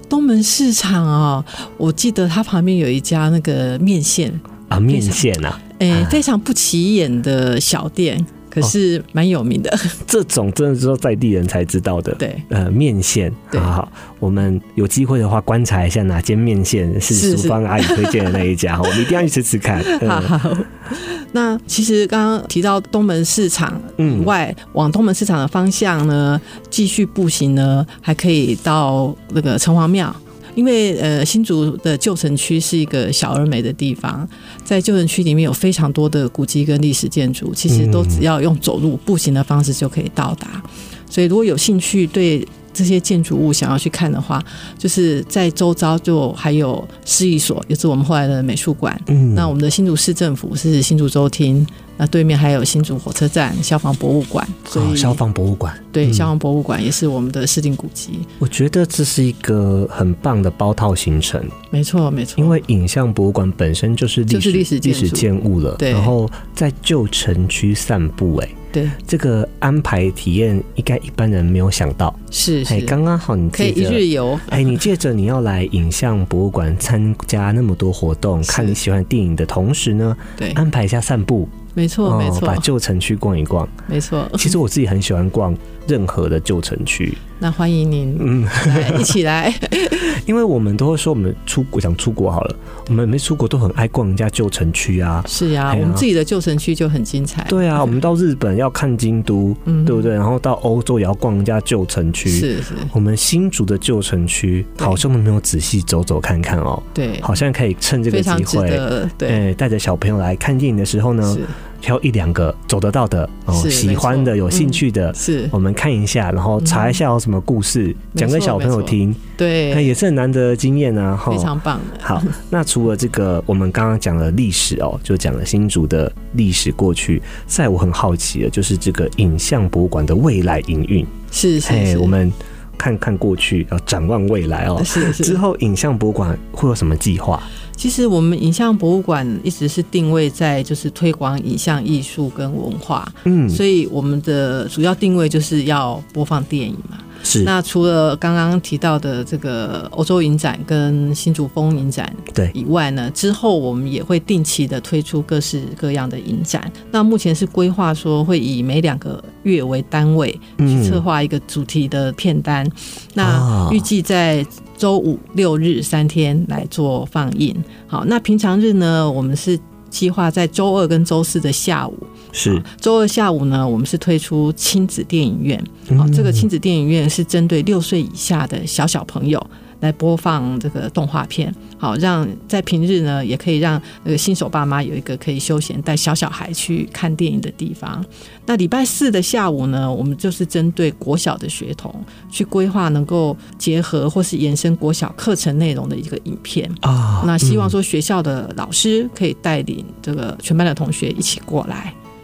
东门市场哦，我记得它旁边有一家那个面线，啊，面线啊，诶，非常不起眼的小店，可是蛮有名的。 这种真的只有在地人才知道的。对，呃，面线，对好好，我们有机会的话观察一下哪间面线是是是淑芳阿姨推荐的那一 家，我们一定要去吃吃看。嗯好，那其实刚刚提到东门市场以嗯，外，往东门市场的方向呢，继续步行呢，还可以到那个城隍庙。因为呃，新竹的旧城区是一个小而美的地方，在旧城区里面有非常多的古迹跟历史建筑，其实都只要用走路、步行的方式就可以到达。所以如果有兴趣对这些建筑物想要去看的话，就是在周遭就还有市役所，也是我们后来的美术馆，嗯那我们的新竹市政府是新竹州厅，那对面还有新竹火车站、消防博物馆，所以、哦，消防博物馆，对、嗯消防博物馆也是我们的市定古迹。我觉得这是一个很棒的包套行程，没错，没错，因为影像博物馆本身就是历就史是历史建筑建物了，对然后在旧城区散步、哎，对这个安排体验应该一般人没有想到，是哎，是刚刚好你可以记一得日游，哎，你借着你要来影像博物馆参加那么多活动，是看你喜欢的电影的同时呢，对安排一下散步，没错，哦没错啊哦把，旧城区逛一 逛。没错。其实我自己很喜欢逛任何的旧城区，那欢迎您嗯，来一 起来，因为我们都会说我们出国想出国好了，我们没出国都很爱逛人家旧城区啊。是呀、哎呀我们自己的旧城区就很精彩，对啊，我们到日本要看京都，嗯对不对？然后到欧洲也要逛人家旧城区。是是，我们新竹的旧城区对好像都没有仔细走走看看哦，对，好像可以趁这个非常机值会，得，对，哎带着小朋友来看电影的时候呢，是挑一两个走得到的哦，是喜欢的、有兴趣的，是，我们看一下，然后查一下有什么故事，没错讲给小朋友听，那对，也是很难得的经验啊！哈非，常棒的， 好。那除了这个，我们刚刚讲了历史哦，就讲了新竹的历史过去。在我很好奇的，就是这个影像博物馆的未来营运。是是嘿，是，哎我们看看过去，要展望未来哦。是是之后影像博物馆会有什么计划？其实我们影像博物馆一直是定位在就是推广影像艺术跟文化，嗯，所以我们的主要定位就是要播放电影嘛。是那除了刚刚提到的这个欧洲影展跟新竹风影展对以外呢，之后我们也会定期的推出各式各样的影展。那目前是规划说会以每两个月为单位去嗯策划一个主题的片单，啊那预计在。周五、六日三天来做放映。好，那平常日呢，我们是计划在周二跟周四的下午。是周二下午呢，我们是推出亲子电影院。好、嗯哦这个亲子电影院是针对六岁以下的小小朋友来播放这个动画片，好让在平日呢也可以让呃新手爸妈有一个可以休闲带小小孩去看电影的地方。那礼拜四的下午呢，我们就是针对国小的学童去规划能够结合或是延伸国小课程内容的一个影片。啊那希望嗯说学校的老师可以带领这个全班的同学一起过来，